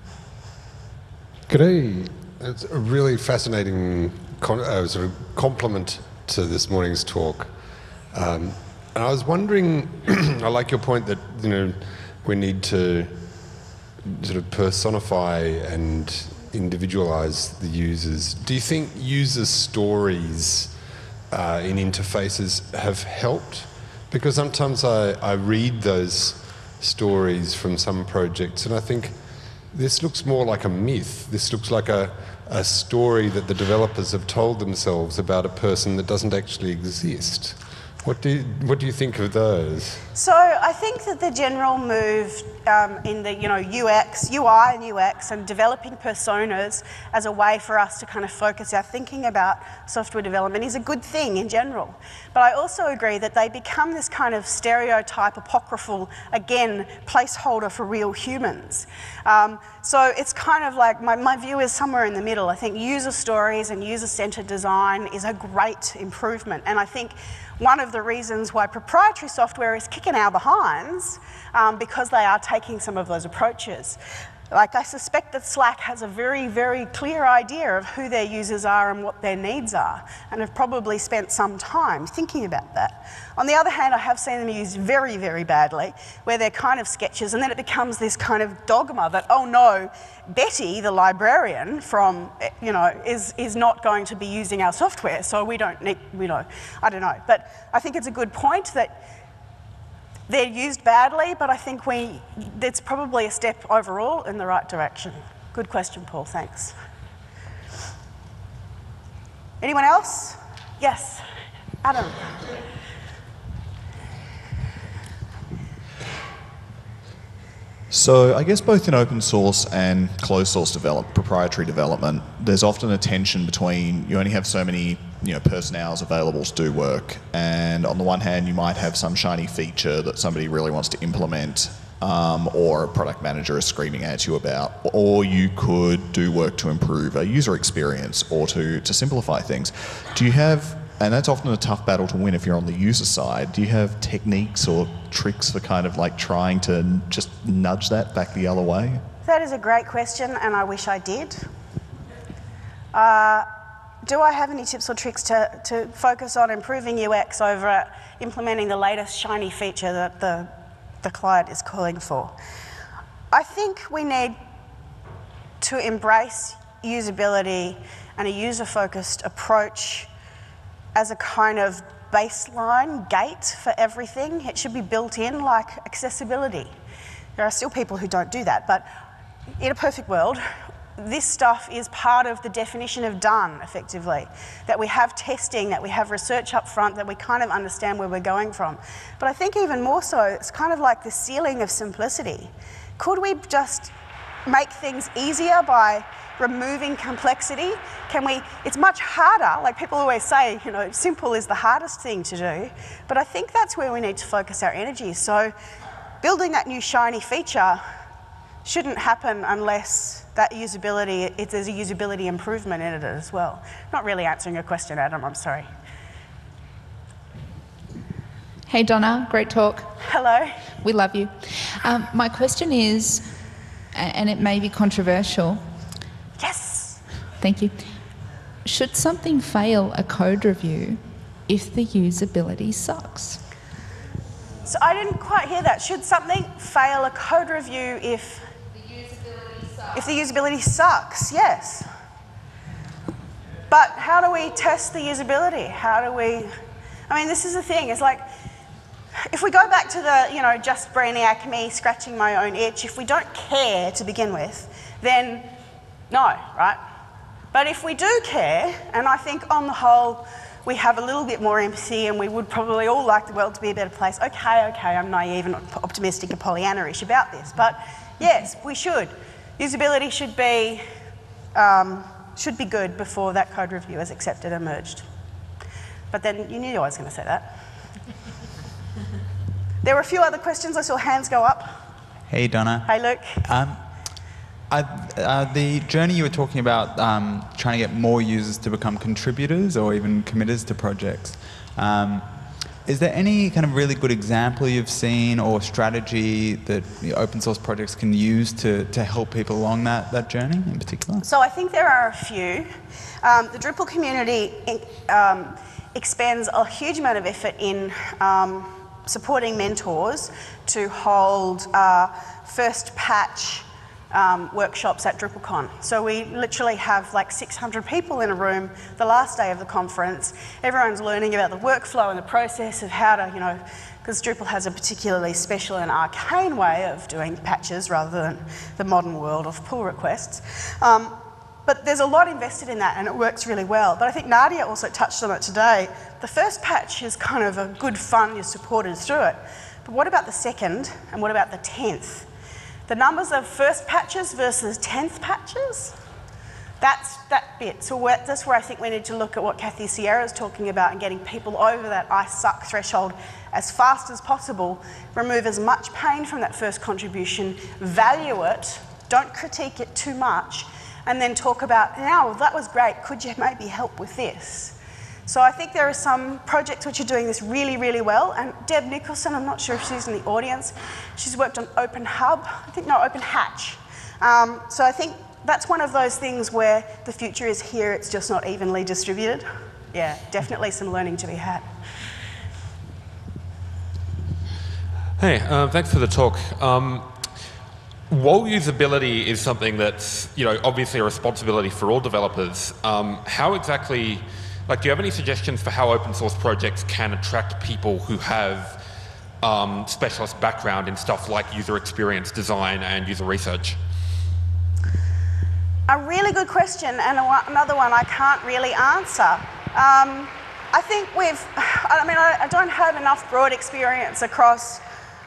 G'day. It's a really fascinating uh, sort of compliment to this morning's talk. Um, and I was wondering, I like your point that you know we need to sort of personify and individualize the users. Do you think user stories uh, in interfaces have helped? Because sometimes I, I read those stories from some projects and I think this looks more like a myth. This looks like a, a story that the developers have told themselves about a person that doesn't actually exist. What do you, what do you think of those? So I think that the general move um, in the you know UX, UI and UX, and developing personas as a way for us to kind of focus our thinking about software development is a good thing in general. But I also agree that they become this kind of stereotype, apocryphal, again, placeholder for real humans. Um, so it's kind of like my, my view is somewhere in the middle. I think user stories and user-centered design is a great improvement, and I think one of the reasons why proprietary software is kicking our behinds um, because they are taking some of those approaches. Like I suspect that Slack has a very, very clear idea of who their users are and what their needs are, and have probably spent some time thinking about that. On the other hand, I have seen them used very, very badly, where they're kind of sketches, and then it becomes this kind of dogma that, oh no, Betty, the librarian from, you know, is, is not going to be using our software, so we don't need, you know, I don't know. But I think it's a good point that they're used badly, but I think we, it's probably a step overall in the right direction. Good question, Paul, thanks. Anyone else? Yes, Adam. So I guess both in open source and closed source develop, proprietary development, there's often a tension between you only have so many you know personnels available to do work, and on the one hand you might have some shiny feature that somebody really wants to implement, um, or a product manager is screaming at you about, or you could do work to improve a user experience or to to simplify things. Do you have and that's often a tough battle to win if you're on the user side. Do you have techniques or tricks for kind of like trying to just nudge that back the other way? That is a great question, and I wish I did. Uh, do I have any tips or tricks to, to focus on improving UX over implementing the latest shiny feature that the, the client is calling for? I think we need to embrace usability and a user focused approach as a kind of baseline gate for everything. It should be built in like accessibility. There are still people who don't do that, but in a perfect world, this stuff is part of the definition of done effectively. That we have testing, that we have research up front, that we kind of understand where we're going from. But I think even more so, it's kind of like the ceiling of simplicity. Could we just make things easier by removing complexity? Can we, it's much harder, like people always say, you know, simple is the hardest thing to do, but I think that's where we need to focus our energy. So building that new shiny feature shouldn't happen unless that usability, it, there's a usability improvement in it as well. Not really answering your question, Adam, I'm sorry. Hey Donna, great talk. Hello. We love you. Um, my question is, and it may be controversial. Thank you. Should something fail a code review if the usability sucks? So I didn't quite hear that. Should something fail a code review if if the usability sucks? Yes. But how do we test the usability? How do we? I mean, this is the thing. It's like if we go back to the you know just brainiac me scratching my own itch. If we don't care to begin with, then no, right? But if we do care, and I think on the whole we have a little bit more empathy and we would probably all like the world to be a better place, okay, okay, I'm naive and optimistic and Pollyanna-ish about this, but yes, we should. Usability should be, um, should be good before that code review is accepted and merged. But then you knew I was going to say that. there were a few other questions. I saw hands go up. Hey, Donna. Hey, Luke. Um, the journey you were talking about, um, trying to get more users to become contributors or even committers to projects. Um, is there any kind of really good example you've seen or strategy that open source projects can use to, to help people along that, that journey in particular? So I think there are a few. Um, the Drupal community um, expends a huge amount of effort in um, supporting mentors to hold uh, first patch um, workshops at DrupalCon. So we literally have like 600 people in a room the last day of the conference. Everyone's learning about the workflow and the process of how to, you know, because Drupal has a particularly special and arcane way of doing patches rather than the modern world of pull requests. Um, but there's a lot invested in that and it works really well. But I think Nadia also touched on it today. The first patch is kind of a good fun, you're supported through it. But what about the second and what about the tenth? The numbers of first patches versus 10th patches, that's that bit. So that's where I think we need to look at what Kathy Sierra is talking about and getting people over that I suck threshold as fast as possible. Remove as much pain from that first contribution, value it, don't critique it too much, and then talk about, now that was great, could you maybe help with this? So I think there are some projects which are doing this really, really well. And Deb Nicholson, I'm not sure if she's in the audience, she's worked on Open Hub, I think, no, Open Hatch. Um, so I think that's one of those things where the future is here, it's just not evenly distributed. Yeah, definitely some learning to be had. Hey, uh, thanks for the talk. Um, usability is something that's, you know, obviously a responsibility for all developers, um, how exactly, like, do you have any suggestions for how open source projects can attract people who have um, specialist background in stuff like user experience design and user research? A really good question, and another one I can't really answer. Um, I think we've, I mean, I, don't have enough broad experience across